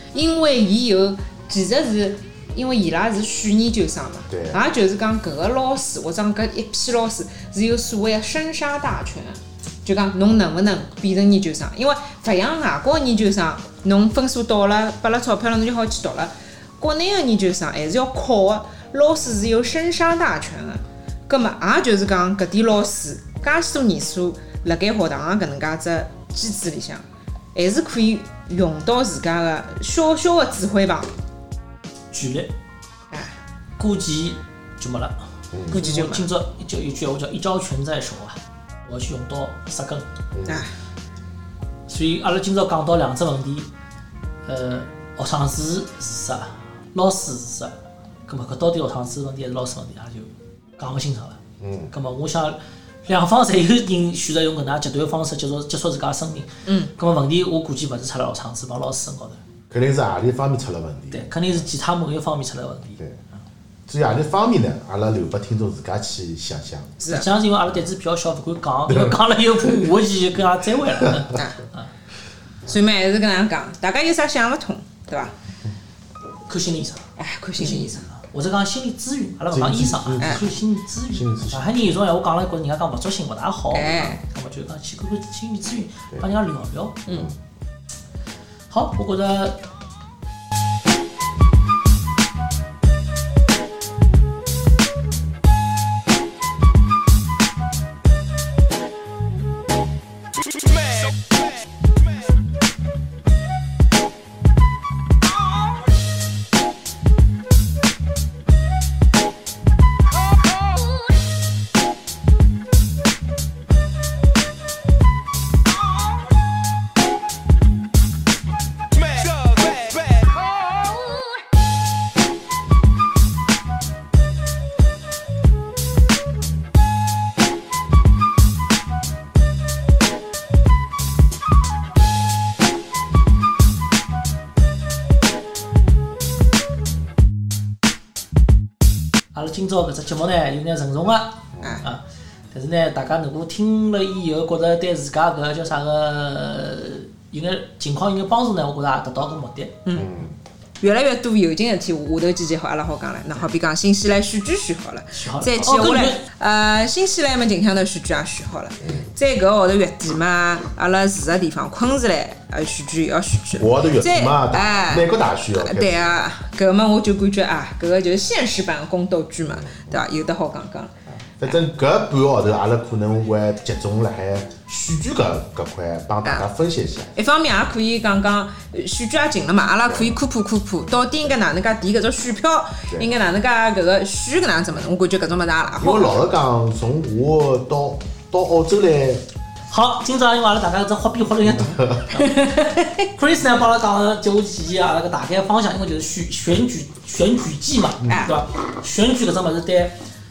因为伊有其实是因为伊拉是选研究生嘛，对也就是讲搿个老师或者讲搿一批老师是有所谓的生杀大权，就讲侬能不能变成研究生？因为勿像外国的研究生，侬分数到了，拨了钞票了，侬就好去读了。国内的研究生还是要考的，老师是有生杀大权的。葛末也就是讲，搿点老师介许多年数辣盖学堂啊个搿能介只机制里向，还是可以用到自家个小小个指挥棒，距离哎，估计就没了。估计就没今朝一句一句话叫一招拳在手啊，我要去用到杀根。嗯哎，所以阿拉今朝讲到两只问题，呃，学生子是啥，老师是啥，葛么搿到底学生子问题还是老师问题，阿拉就讲勿清爽了。嗯，葛么我想两方侪有人选择用搿能介极端的方式结束结束自家的生命。嗯。葛么问题我估计勿是出辣学生子帮老师身高头，肯定是何里方面出了问题。对，肯定是其他某一方面出了问题。对，至于何里方面呢，阿拉留拨听众自家去想想。是实际上是因为阿拉胆子比较小，勿敢讲，因为讲了以后怕下一期就跟阿拉再会了。啊，所以嘛，还是搿能样讲，大家有啥想勿通，对伐？看心理医生，哎，看心心理理医医生生，，或者啊讲心理咨询，阿拉勿讲医生啊心，理嗯看心理咨心理询。啊咨询上海人有种闲话讲了，觉着人家讲勿足性勿大好，哎那么就讲去看看心理咨询，帮人家聊聊。嗯，好，我觉着阿拉今朝搿只节目呢有眼沉重个嗯啊，但是呢，大家如果听了以后觉着对自家搿叫啥个有眼情况有眼帮助呢，我觉着也达到搿目的。越来越多有劲事体，下头几集好阿拉好讲了。那好比讲新西兰选举选好了选好，了再接哦下搿来就，呃，新西兰嘛，近腔头选举也选好了。嗯再搿个号头月底嘛，阿拉住个地方昆士兰呃选举也要选举了。我的月底嘛，再哎大美国大选要开对始，啊，搿么我就感觉啊，搿个就是现实版的宫斗剧嘛，嗯对伐？有的好讲讲。反正搿半个号头，阿拉可能会集中辣海选举搿搿块帮大家分析一下。一方面也可以讲讲呃选举也近了嘛，阿拉可以科普科普，到底应该哪能介填搿只选票，对应该哪能介搿个选搿能样子物事，我感觉搿种物事也拉因好为。老实讲，从我到到澳洲来，好，今朝因为阿拉大家搿只花边花了有 点大，Chris 呢帮阿拉讲了接下去几期阿拉个大概方向，因为就是选选举选举季嘛，哎对伐？选举搿只物事对